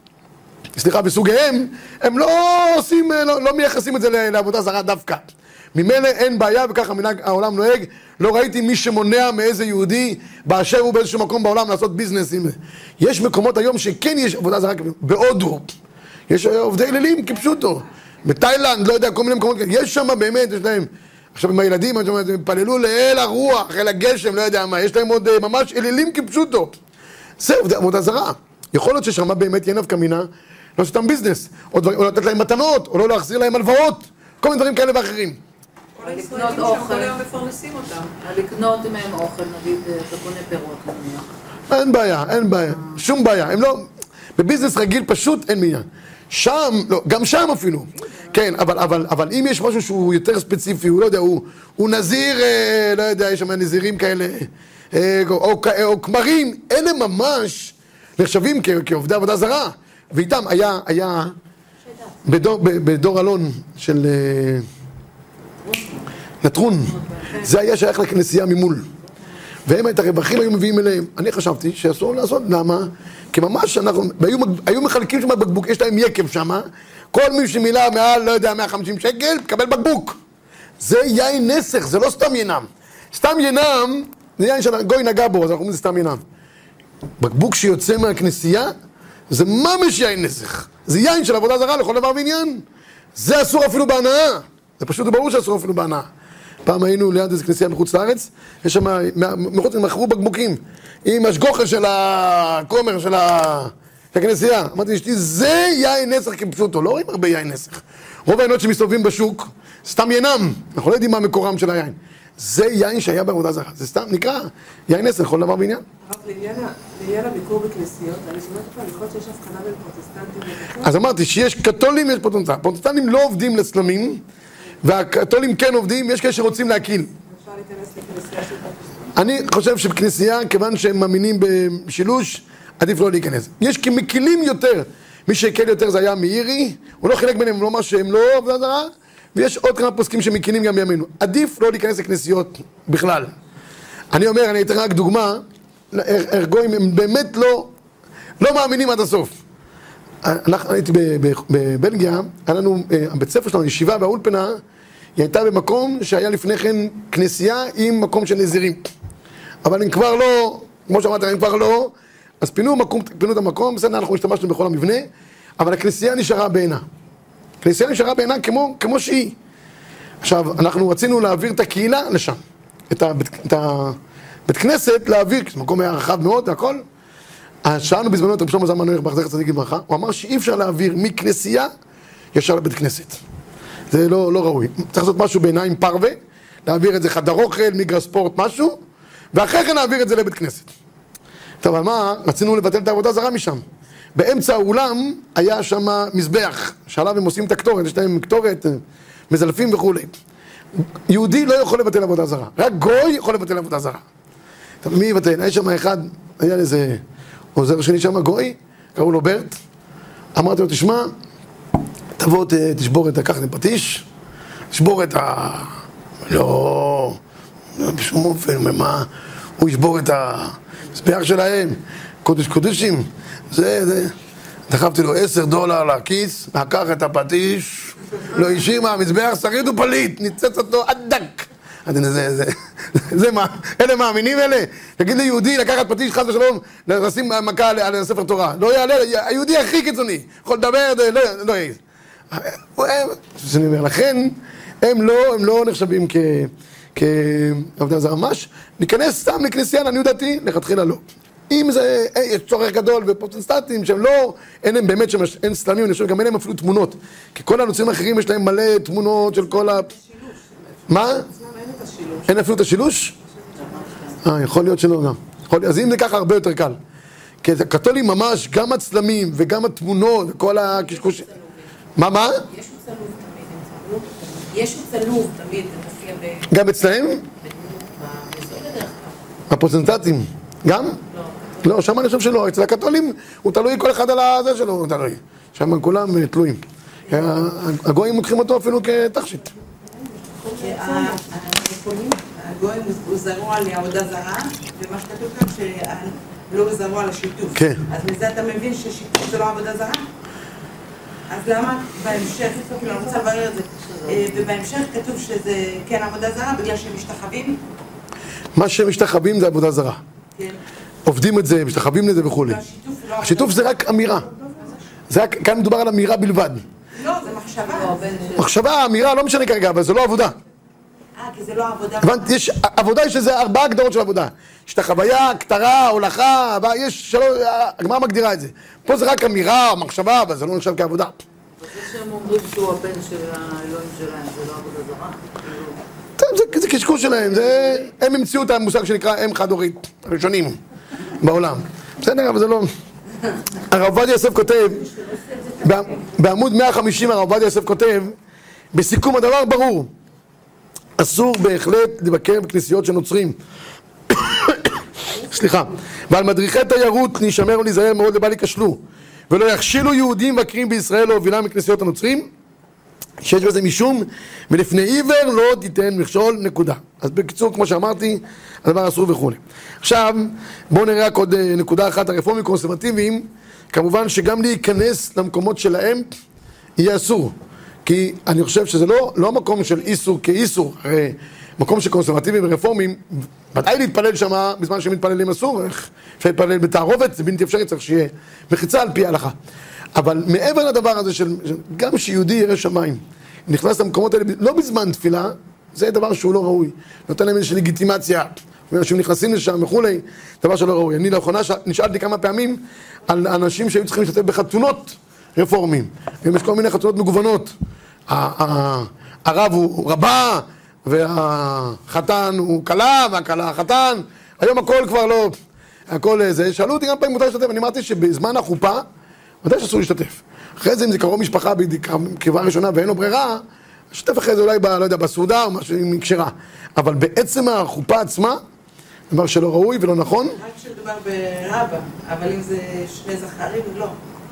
סליחה, בסוגיהם, הם לא עושים, לא, לא מייחסים את זה לעבודה זרה דווקא. ממילא אין בעיה, וככה מנהג העולם נוהג. לא ראיתי מי שמונע מאיזה יהודי באשר הוא באיזשהו מקום בעולם לעשות ביזנס עם זה. יש מקומות היום שכן יש עבודה זרה, בהודו, יש עובדי אלילים כפשוטו. בתאילנד, לא יודע, כל מיני מקומות כאלה. יש שם באמת, יש להם... עכשיו עם הילדים, הם פללו לאל הרוח, אל הגשם, לא יודע מה, יש להם עוד אה, ממש אלילים כפשוטו. זה עובדי עבודה זרה. יכול להיות ששם באמת יהיה נפקא מינה, לא סתם ביזנס, או, דבר, או לתת להם מתנות, או לא להחזיר להם הלוואות, כל מיני דברים כאלה ואחרים. כל לקנות אוכל. אותם. לקנות מהם אוכל, נגיד, אה, אתה קונה פירות נניח. אין בעיה, אין בעיה, שום בעיה. הם לא... בביזנס רגיל פשוט אין בעיה. שם, לא, גם שם אפילו. כן, אבל, אבל, אבל אם יש משהו שהוא יותר ספציפי, הוא לא יודע, הוא, הוא נזיר, אה, לא יודע, יש שם נזירים כאלה, אה, או, או, או כמרים, אלה ממש נחשבים כעובדי עבודה זרה. ואיתם היה, היה בדור, ב- בדור אלון של אה, נטרון, זה היה שייך לכנסייה ממול. והם את הרווחים היו מביאים אליהם. אני חשבתי שאסור לעשות, למה? כי ממש אנחנו, והיו, היו מחלקים שם בקבוק, יש להם יקב שם, כל מי שמילא מעל, לא יודע, 150 שקל, מקבל בקבוק. זה יין נסך, זה לא סתם ינם. סתם ינם, זה יין שהגוי נגע בו, אז אנחנו אומרים זה סתם ינם. בקבוק שיוצא מהכנסייה, זה ממש יין נסך. זה יין של עבודה זרה לכל דבר ועניין. זה אסור אפילו בהנאה. זה פשוט ברור שאסור אפילו בהנאה. פעם היינו ליד איזו כנסייה מחוץ לארץ, יש שם, מחוץ מכרו בקבוקים עם השגוחה של הכומר של הכנסייה. אמרתי לאשתי, זה יין נסך כפשוטו, לא רואים הרבה יין נסך. רוב העיינות שמסתובבים בשוק, סתם ינם, אנחנו לא יודעים מה מקורם של היין. זה יין שהיה בעבודה זרה, זה סתם נקרא יין נסך, כל דבר ועניין. הרב, לעניין הביקור בכנסיות, אני שומעת יכול להיות שיש הבחנה בין פרוטסטנטים. אז אמרתי שיש קתולים ויש פרוטסטנטים. הפרוטסטנטים לא עובדים לצלמים, והקתולים כן עובדים, יש כאלה שרוצים פרוטסטנטים. אני חושב שבכנסייה, כיוון שהם מאמינים בשילוש, עדיף לא להיכנס. יש כמקילים יותר, מי שהקל יותר זה היה מאירי, הוא לא חילק ביניהם, הוא לא אמר שהם לא עבודה זרה, ויש עוד כמה פוסקים שמקילים גם בימינו. עדיף לא להיכנס לכנסיות בכלל. אני אומר, אני אתן רק דוגמה, ארגואים הם באמת לא, לא מאמינים עד הסוף. אנחנו, הייתי בבלגיה, היה לנו, אה, הבית ספר שלנו, ישיבה באולפנה, היא הייתה במקום שהיה לפני כן כנסייה עם מקום של נזירים. אבל הם כבר לא, כמו שאמרת, הם כבר לא, אז פינו, מקום, פינו את המקום, בסדר, אנחנו השתמשנו בכל המבנה, אבל הכנסייה נשארה בעינה. הכנסייה נשארה בעינה כמו, כמו שהיא. עכשיו, אנחנו רצינו להעביר את הקהילה לשם. את הבית, את הבית כנסת להעביר, כי זה מקום היה רחב מאוד והכל. אז שאלנו בזמנו את רב שלמה זלמן נוירך, זכר צדיק לברכה, הוא אמר שאי אפשר להעביר מכנסייה ישר לבית כנסת. זה לא, לא ראוי. צריך לעשות משהו בעיניים פרווה, להעביר את זה חדר אוכל, מגרס ספורט, משהו, ואחרי כן להעביר את זה לבית כנסת. טוב, אבל מה, רצינו לבטל את העבודה זרה משם. באמצע האולם היה שם מזבח, שעליו הם עושים את הקטורת, יש להם קטורת, אה, מזלפים וכולי. יהודי לא יכול לבטל עבודה זרה, רק גוי יכול לבטל עבודה זרה. טוב, מי יבטל? היה שם אחד, היה איזה עוזר שלי שם, גוי, קראו לו ברט. אמרתי לו, תשמע, תבוא, תשבור את, את פטיש, תשבור את ה... לא, לא, בשום אופן, מה, הוא ישבור את המזבח שלהם, קודש קודשים, זה, זה. דחפתי לו עשר דולר לכיס, לקח את הפטיש, לא השאיר מהמזבח, שריד ופליט, ניצץ אותו עד דק. זה, זה, זה מה, אלה מאמינים אלה? תגיד לי יהודי לקחת פטיש חס ושלום, לשים מכה על, ספר תורה. לא יעלה, היהודי הכי קיצוני, יכול לדבר, זה לא, לא יעז. הוא- הם- שאני אומר, לכן הם לא, הם לא נחשבים כ... כעבודה זרה ממש, להיכנס סתם לכנסייה לעניות דעתי, לכתחילה לא. אם זה, אה, יש צורך גדול בפרוטסטנטים שהם לא, אין להם באמת שם, אין סלמים, אני חושב גם אין להם אפילו תמונות. כי כל הנוצרים האחרים יש להם מלא תמונות של כל ה... מה? אין אפילו את השילוש? אה, יכול להיות שלא גם. יכול- אז אם זה ככה, הרבה יותר קל. כי את הקתולים ממש, גם הצלמים וגם התמונות וכל הקשקוש... מה, מה? ישו צלוב תמיד, הם צלוב. ישו צלוב תמיד, זה מופיע ב... גם אצלהם? הפרוטסטנטים? גם? לא. לא, שם אני חושב שלא. אצל הקתולים הוא תלוי כל אחד על הזה שלו, הוא תלוי. שם כולם אה, תלויים. אה, הגויים לוקחים אותו אפילו כתכשיט. הגויים הוא זרוע לעבודה זרה, ומה שכתוב כאן שלא הוא זרוע לשיתוף. כן. אז מזה אתה מבין ששיתוף זה לא עבודה זרה? אז למה בהמשך, כאילו אני רוצה לברר את זה, אה, ובהמשך כתוב שזה כן עבודה זרה בגלל שהם משתחווים? מה שהם משתחווים זה עבודה זרה. כן. עובדים את זה, משתחווים לזה וכולי. והשיתוף לא... השיתוף זה רק אמירה. זה רק, כאן מדובר על אמירה בלבד. לא, זה מחשבה. מחשבה, אמירה, לא משנה כרגע, אבל זה לא עבודה. אה, כי זה לא עבודה. הבנת? יש, עבודה יש איזה ארבעה הגדרות של עבודה. יש את החוויה, כתרה, הולכה, יש שלוש, הגמרא מגדירה את זה. פה זה רק אמירה או מחשבה, אבל זה לא נחשב כעבודה. זה שהם אומרים שהוא הבן של האלוהים שלהם, זה לא עבודה זרה? זה, קשקוש שלהם, הם המציאו את המושג שנקרא אם חד-הורית, הראשונים בעולם. בסדר, אבל זה לא... הרב עובדיה יוסף כותב, בעמוד 150 הרב עובדיה יוסף כותב, בסיכום הדבר ברור, אסור בהחלט לבקר בכנסיות של נוצרים. סליחה, ועל מדריכי תיירות להישמר ולהיזהר מאוד לבל ייכשלו ולא יכשילו יהודים מבקרים בישראל להובילם מכנסיות הנוצרים שיש בזה משום ולפני עיוור לא תיתן מכשול, נקודה. אז בקיצור, כמו שאמרתי, הדבר אסור וכולי. עכשיו, בואו נראה רק עוד אה, נקודה אחת, הרפורמים קונסרבטיביים, כמובן שגם להיכנס למקומות שלהם יהיה אסור. כי אני חושב שזה לא, לא מקום של איסור כאיסור, הרי מקום של קונסרבטיבים ורפורמים, ודאי להתפלל שם בזמן שהם מתפללים אסור, אפשר להתפלל בתערובת, זה בלתי אפשרי, צריך שיהיה מחיצה על פי ההלכה. אבל מעבר לדבר הזה של, גם שיהודי ירא שמיים, נכנס למקומות האלה, לא בזמן תפילה, זה דבר שהוא לא ראוי. נותן להם איזושהי לגיטימציה, אנשים נכנסים לשם וכולי, דבר שלא ראוי. אני לאחרונה נשאלתי כמה פעמים על אנשים שהיו צריכים להשתתף בחתונות רפורמים. היום יש כל מיני חתונות מגוונות. הרב הוא רבה, והחתן הוא כלה, והכלה החתן. היום הכל כבר לא... הכל אה, זה. שאלו אותי כמה פעמים מותר להשתתף, אני אמרתי שבזמן החופה, ודאי שאסור להשתתף. אחרי זה, אם זה קרוב משפחה בקרבה ראשונה ואין לו ברירה, להשתתף אחרי זה אולי, ב, לא יודע, בסעודה או משהו עם כשרה. אבל בעצם החופה עצמה, דבר שלא ראוי ולא נכון, רק כשמדובר ברבא, אבל אם זה שני זכרים, לא.